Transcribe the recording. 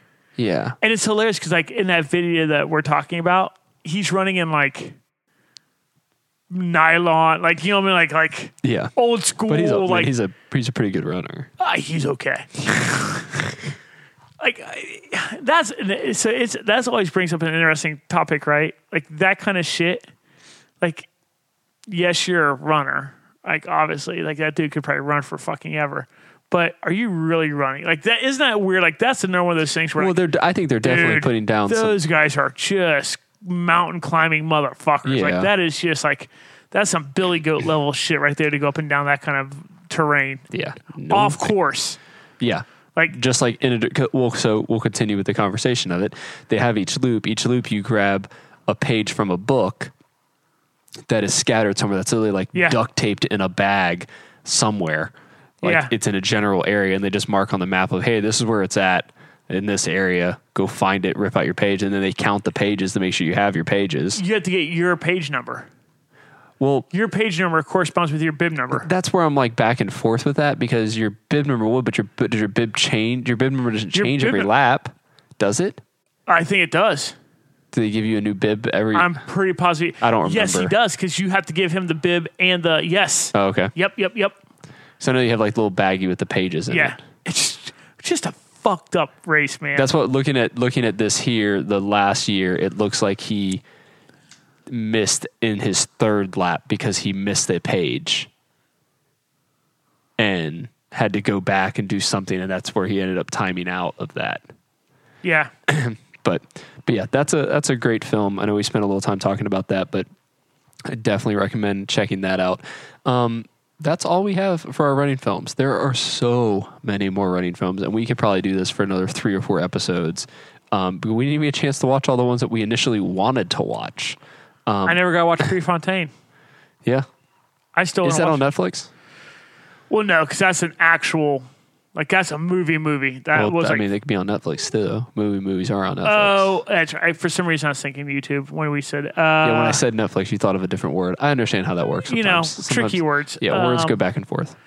yeah And it's hilarious because like in that video that we're talking about, he's running in like nylon, like you know what I mean, like like yeah old school. But he's a, man, Oh, like he's a he's a pretty good runner. ah, he's okay. like I- that's so it's that's always brings up an interesting topic, right? Like that kind of shit. Like, yes, you're a runner. Like obviously, like that dude could probably run for fucking ever. But are you really running? Like that isn't that weird? Like that's another one of those things where Well, like, they're I think they're definitely Dude, putting down some. Those guys are just mountain climbing motherfuckers. Yeah. Like that is just like that's some Billy Goat level shit right there to go up and down that kind of terrain. Yeah, no, Off course. yeah. Like Just like in a well, so we'll continue with the conversation of it. They have each loop. Each loop, you grab a page from a book that is scattered somewhere. That's literally like Yeah. duct taped in a bag somewhere. Like Yeah. it's in a general area, and they just mark on the map of hey, this is where it's at in this area. Go find it, rip out your page, and then they count the pages to make sure you have your pages. you have to get your page number. Well, Your page number corresponds with your bib number. that's where I'm like back and forth with that because your bib number would, but your but does your bib change? Your bib number doesn't Your change bib every num- lap, does it? I think it does. Do they give you a new bib every? I'm pretty positive. I don't Yes, he remember. does because you have to give him the bib and the yes. oh, okay. Yep, yep, yep. So I know you have like little baggie with the pages in Yeah, it. it's just, it's just a fucked up race, man. That's what looking at looking at this here. The last year, it looks like he missed in his third lap because he missed a page and had to go back and do something, and that's where he ended up timing out of that. yeah. but but yeah, that's a that's a great film. I know we spent a little time talking about that, but I definitely recommend checking that out. Um, that's all we have for our running films. There are so many more running films, and we could probably do this for another three or four episodes. Um, but we didn't even get a chance to watch all the ones that we initially wanted to watch. um, I never got to watch Prefontaine. Yeah, I still is wanna that watch on Netflix? Well, no, because that's an actual, like that's a movie movie. That Well, Uh, was I like, mean, they could be on Netflix too. though. Movie movies are on Netflix. oh, that's right. For some reason, I was thinking YouTube when we said, uh, yeah, when I said Netflix, you thought of a different word. I understand how that works. you know, sometimes. tricky Sometimes- words. Yeah, words Um, go back and forth.